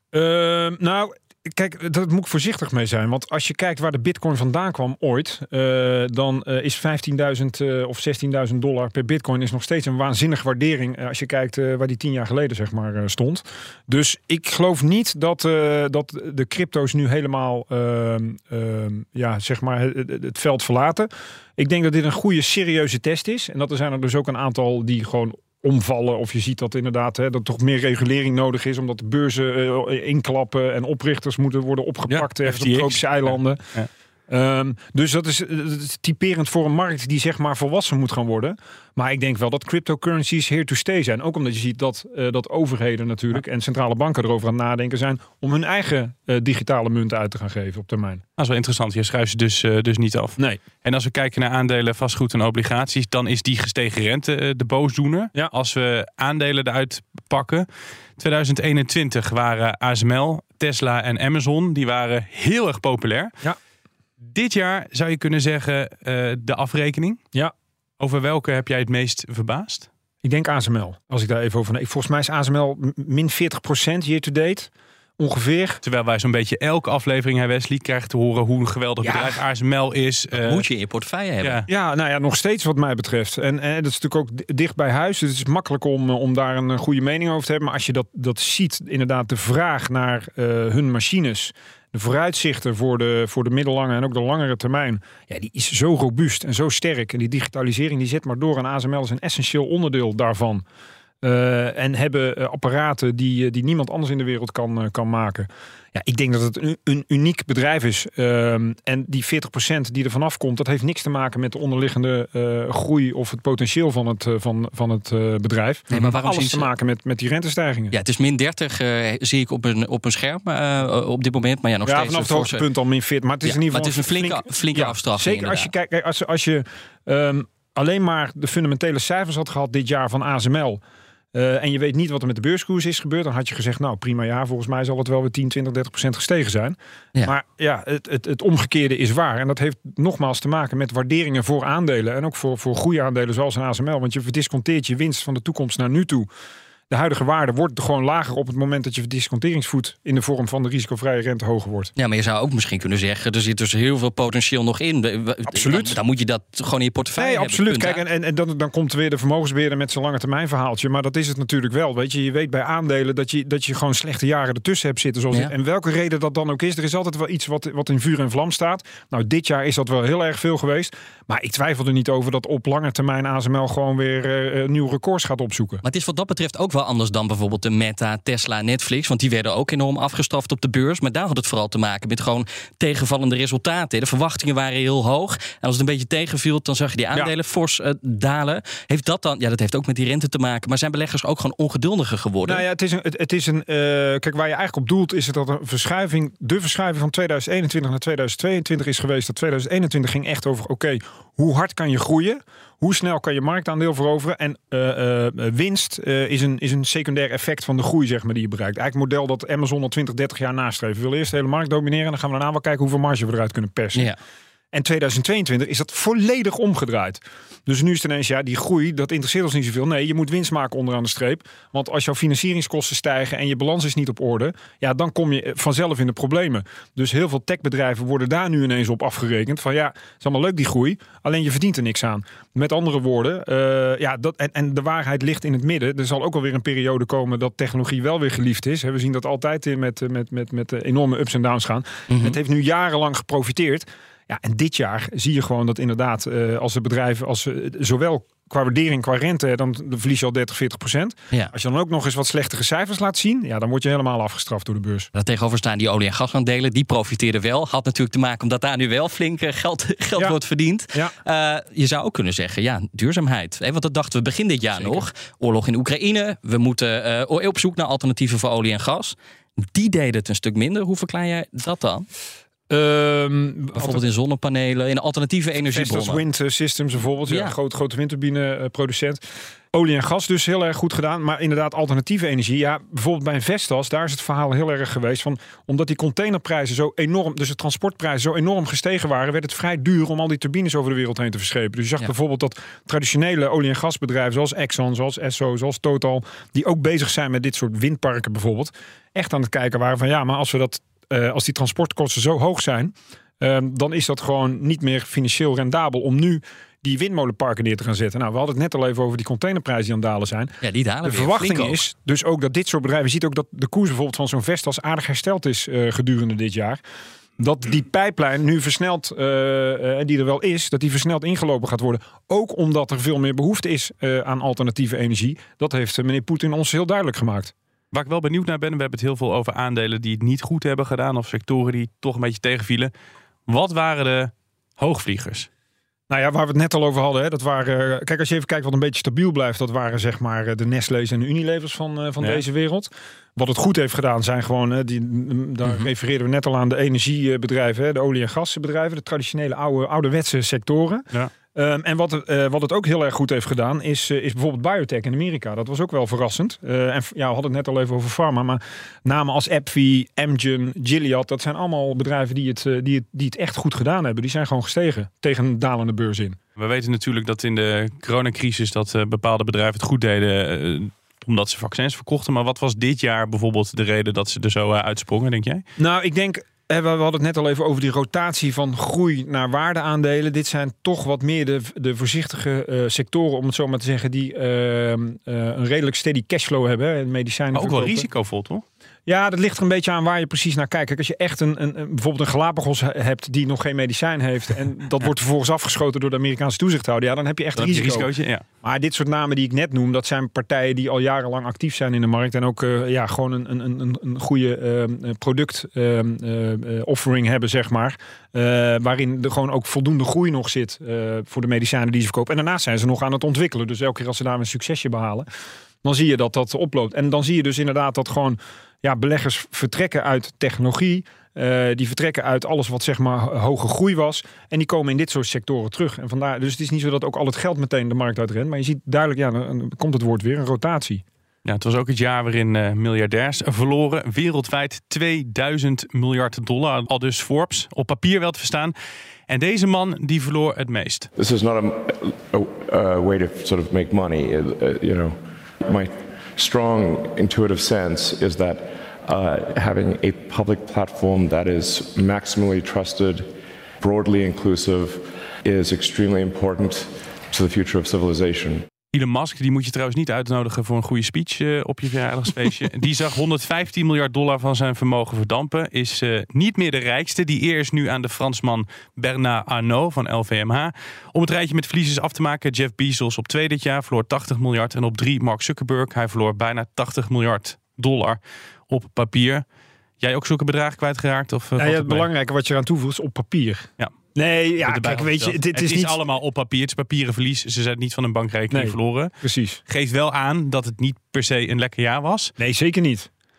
Uh, nou, kijk, daar moet ik voorzichtig mee zijn. Want als je kijkt waar de bitcoin vandaan kwam ooit, uh, dan uh, is 15.000 uh, of 16.000 dollar per bitcoin is nog steeds een waanzinnige waardering. als je kijkt waar die tien jaar geleden zeg maar stond. Dus ik geloof niet dat, dat de crypto's nu helemaal ehm, ja, zeg maar het, het veld verlaten. Ik denk dat dit een goede serieuze test is. En dat er zijn er dus ook een aantal die gewoon omvallen. Of je ziet dat inderdaad hè, dat toch meer regulering nodig is. Omdat de beurzen uh, inklappen en oprichters moeten worden opgepakt ja, ergens op tropische eilanden. Ja, ja. Um, dus dat is, dat is, typerend voor een markt die zeg maar volwassen moet gaan worden. Maar ik denk wel dat cryptocurrencies here to stay zijn. Ook omdat je ziet dat, uh, dat overheden natuurlijk en centrale banken erover aan het nadenken zijn om hun eigen uh, digitale munten uit te gaan geven op termijn. Dat is wel interessant. Je schrijft ze dus, dus niet af. Nee. En als we kijken naar aandelen, vastgoed en obligaties, dan is die gestegen rente de boosdoener. Ja. Als we aandelen eruit pakken. 2021 waren ASML, Tesla en Amazon, die waren heel erg populair. Ja. Dit jaar zou je kunnen zeggen de afrekening. Ja. Over welke heb jij het meest verbaasd? Ik denk ASML. Als ik daar even over. Volgens mij is ASML min 40% year to date. Ongeveer. Terwijl wij zo'n beetje elke aflevering, hè Wesley, krijgen te horen hoe een geweldig ja. bedrijf ASML is. Dat uh, moet je in je portefeuille hebben. Ja. ja, nou ja, nog steeds wat mij betreft. En, en dat is natuurlijk ook dicht bij huis. Dus het is makkelijk om, om daar een goede mening over te hebben. Maar als je dat, dat ziet, inderdaad, de vraag naar uh, hun machines de vooruitzichten voor de, voor de middellange en ook de langere termijn, ja, die is zo robuust en zo sterk. En die digitalisering die zit maar door. En ASML is een essentieel onderdeel daarvan. Uh, en hebben uh, apparaten die, die niemand anders in de wereld kan, kan maken. Ja, ik denk dat het een, een uniek bedrijf is. Um, en die 40% die er vanaf komt, dat heeft niks te maken met de onderliggende groei of het potentieel van het, van, van het bedrijf. Nee, maar waarom alles te maken met, met die rentestijgingen. Ja, het is min 30, zie ik op een, op een scherm op dit moment. Maar ja, nog ja, steeds vanaf het hoogste punt al min 40. Maar het is ja, in ieder geval het is een flinke, flink, flinke ja, afstraffing. Zeker als je kijkt, als, als je um, alleen maar de fundamentele cijfers had gehad dit jaar van ASML. Eh, en je weet niet wat er met de beurskoers is gebeurd, dan had je gezegd, nou prima ja, volgens mij zal het wel weer 10, 20, 30 procent gestegen zijn. Maar ja, het, het, het omgekeerde is waar. En dat heeft nogmaals te maken met waarderingen voor aandelen en ook voor, voor goede aandelen zoals een ASML. Want je verdisconteert je winst van de toekomst naar nu toe de huidige waarde wordt gewoon lager op het moment dat je disconteringsvoet in de vorm van de risicovrije rente hoger wordt. Ja, maar je zou ook misschien kunnen zeggen, er zit dus heel veel potentieel nog in. Absoluut. Dan, moet je dat gewoon in je portefeuille nee, hebben. absoluut. Kijk, en, en, en dan, dan komt weer de vermogensbeheerder met zijn lange termijn verhaaltje. Maar dat is het natuurlijk wel. Weet je, je weet bij aandelen dat je, dat je gewoon slechte jaren ertussen hebt zitten. Zoals Ja. En welke reden dat dan ook is. Er is altijd wel iets wat, wat in vuur en vlam staat. Nou, dit jaar is dat wel heel erg veel geweest. Maar ik twijfel er niet over dat op lange termijn ASML gewoon weer eh, eh, nieuwe records gaat opzoeken. Maar het is wat dat betreft ook wel anders dan bijvoorbeeld de Meta, Tesla, Netflix. Want die werden ook enorm afgestraft op de beurs. Maar daar had het vooral te maken met gewoon tegenvallende resultaten. De verwachtingen waren heel hoog. En als het een beetje tegenviel, dan zag je die aandelen fors eh, dalen. Heeft dat dan, ja, dat heeft ook met die rente te maken. Maar zijn beleggers ook gewoon ongeduldiger geworden? Nou ja, het is een. Het, is een eh, kijk, waar je eigenlijk op doelt, is het dat een verschuiving. De verschuiving van 2021 naar 2022 is geweest. Dat 2021 ging echt over: oké, hoe hard kan je groeien? Hoe snel kan je marktaandeel veroveren? En eh, eh, winst eh, is, een, is een secundair effect van de groei zeg maar, die je bereikt. Eigenlijk model dat Amazon al 20, 30 jaar nastreeft. We willen eerst de hele markt domineren en dan gaan we daarna wel kijken hoeveel marge we eruit kunnen persen. Ja. En 2022 is dat volledig omgedraaid. Dus nu is het ineens, ja, die groei, dat interesseert ons niet zoveel. Nee, je moet winst maken onderaan de streep. Want als jouw financieringskosten stijgen en je balans is niet op orde, ja, dan kom je vanzelf in de problemen. Dus heel veel techbedrijven worden daar nu ineens op afgerekend. Van ja, het is allemaal leuk die groei, alleen je verdient er niks aan. Met andere woorden, eh, ja, dat, en, en de waarheid ligt in het midden. Er zal ook alweer een periode komen dat technologie wel weer geliefd is. We zien dat altijd in met, met, met, met eh, enorme ups en downs gaan. Het heeft nu jarenlang geprofiteerd. Ja, en dit jaar zie je gewoon dat inderdaad, eh, als de bedrijven, als ze zowel qua waardering, qua rente, dan verlies je al 30, 40 procent. Ja. Als je dan ook nog eens wat slechtere cijfers laat zien, ja, dan word je helemaal afgestraft door de beurs. Daar tegenover staan die olie- en gasaandelen. Die profiteerden wel. Had natuurlijk te maken omdat daar nu wel flink eh, geld, geld wordt verdiend. Eh, je zou ook kunnen zeggen, ja, duurzaamheid. Want dat dachten we begin dit jaar nog. Oorlog in Oekraïne. We moeten eh, op zoek naar alternatieven voor olie en gas. Die deden het een stuk minder. Hoe verklaar jij dat dan? Bijvoorbeeld in zonnepanelen, in alternatieve Vestas energiebronnen. Wind eh, Systems bijvoorbeeld, ja. Ja. een grote, grote windturbineproducent. Olie en gas dus heel erg goed gedaan. Maar inderdaad, alternatieve energie. Ja, bijvoorbeeld bij Vestas, daar is het verhaal heel erg geweest van... omdat die containerprijzen zo enorm, dus de transportprijzen zo enorm gestegen waren... werd het vrij duur om al die turbines over de wereld heen te verschepen. Dus je zag Ja. bijvoorbeeld dat traditionele olie- en gasbedrijven... zoals Exxon, zoals Esso, zoals Total... die ook bezig zijn met dit soort windparken bijvoorbeeld... echt aan het kijken waren van ja, maar als we dat... eh, als die transportkosten zo hoog zijn, Ehm, dan is dat gewoon niet meer financieel rendabel om nu die windmolenparken neer te gaan zetten. Nou, we hadden het net al even over die containerprijzen die aan het dalen zijn. Ja, die dalen De verwachting is dus ook dat dit soort bedrijven, je ziet ook dat de koers bijvoorbeeld van zo'n Vestas aardig hersteld is eh, gedurende dit jaar. Dat die pijplijn nu versneld, eh, die er wel is, dat die versneld ingelopen gaat worden. Ook omdat er veel meer behoefte is aan alternatieve energie. Dat heeft meneer Poetin ons heel duidelijk gemaakt. Waar ik wel benieuwd naar ben, we hebben het heel veel over aandelen die het niet goed hebben gedaan. Of sectoren die toch een beetje tegenvielen. Wat waren de hoogvliegers? Nou ja, waar we het net al over hadden, hè, dat waren. eh, Kijk, als je even kijkt wat een beetje stabiel blijft, dat waren zeg maar eh, de Nestle's en de Unilevers van, eh, van Ja. deze wereld. Wat het goed heeft gedaan zijn gewoon, hè, die, mm, daar Mhm. refereerden we net al aan de energiebedrijven, hè, de olie- en gasbedrijven, de traditionele oude, ouderwetse sectoren. Ja. Ehm, en wat, het, eh, wat het ook heel erg goed heeft gedaan, is, eh, is bijvoorbeeld biotech in Amerika. Dat was ook wel verrassend. Eh, en ja, we hadden het net al even over pharma, maar namen als AbbVie, Amgen, Gilead, dat zijn allemaal bedrijven die het, die, het, die het echt goed gedaan hebben. Die zijn gewoon gestegen tegen een dalende beurs in. We weten natuurlijk dat in de coronacrisis dat bepaalde bedrijven het goed deden. omdat ze vaccins verkochten. Maar wat was dit jaar bijvoorbeeld de reden dat ze er zo uitsprongen, denk jij? Nou, ik denk, we we hadden het net al even over die rotatie van groei naar waardeaandelen. Dit zijn toch wat meer de, de voorzichtige eh, sectoren, om het zo maar te zeggen, die ehm, eh, een redelijk steady cashflow hebben. hè, medicijnen Maar ook wel risicovol, toch? Ja, dat ligt er een beetje aan waar je precies naar kijkt. Kijk, als je echt een, een, een- bijvoorbeeld een Galapagos he- hebt die nog geen medicijn heeft en dat wordt vervolgens afgeschoten door de Amerikaanse toezichthouder, ja, dan heb je echt je risico. risicootje, ja. Maar dit soort namen die ik net noem, dat zijn partijen die al jarenlang actief zijn in de markt en ook eh, ja, gewoon een, een, een, een goede ehm, product ehm, eh, offering hebben, zeg maar. Waarin er gewoon ook voldoende groei nog zit voor de medicijnen die ze verkopen. En daarnaast zijn ze nog aan het ontwikkelen. Dus elke keer als ze daar een succesje behalen, dan zie je dat dat oploopt. En dan zie je dus inderdaad dat gewoon ja, beleggers vertrekken uit technologie. eh, die vertrekken uit alles wat zeg maar hoge groei was. En die komen in dit soort sectoren terug. En vandaar, dus het is niet zo dat ook al het geld meteen de markt uitrent. Maar je ziet duidelijk, ja, dan, dan komt het woord weer, een rotatie. Ja, het was ook het jaar waarin uh, miljardairs verloren. Wereldwijd 2000 miljard dollar. Al dus Forbes. Op papier wel te verstaan. En deze man die verloor het meest. This is not a, a, a way to sort of make money. Uh, you know, my strong intuitive sense is that uh, having a public platform that is maximally trusted, broadly inclusive, is extremely important to the future of civilization. Elon Musk, die moet je trouwens niet uitnodigen voor een goede speech uh, op je verjaardagsfeestje. die zag 115 miljard dollar van zijn vermogen verdampen. Is uh, niet meer de rijkste. Die eer is nu aan de Fransman Bernard Arnault van LVMH. Om het rijtje met verliezers af te maken, Jeff Bezos op twee dit jaar verloor 80 miljard. En op drie Mark Zuckerberg, hij verloor bijna 80 miljard dollar op papier. Jij ook zulke bedragen kwijtgeraakt? Of, uh, ja, het belangrijke wat je eraan toevoegt is op papier. Ja. Nee, ja, kijk, weet je, dit het is, is niet... allemaal op papier. Het is papieren verlies. Ze zijn niet van een bankrekening Nee, verloren. Precies. Geeft wel aan dat het niet per se een lekker jaar was. Nee, zeker niet.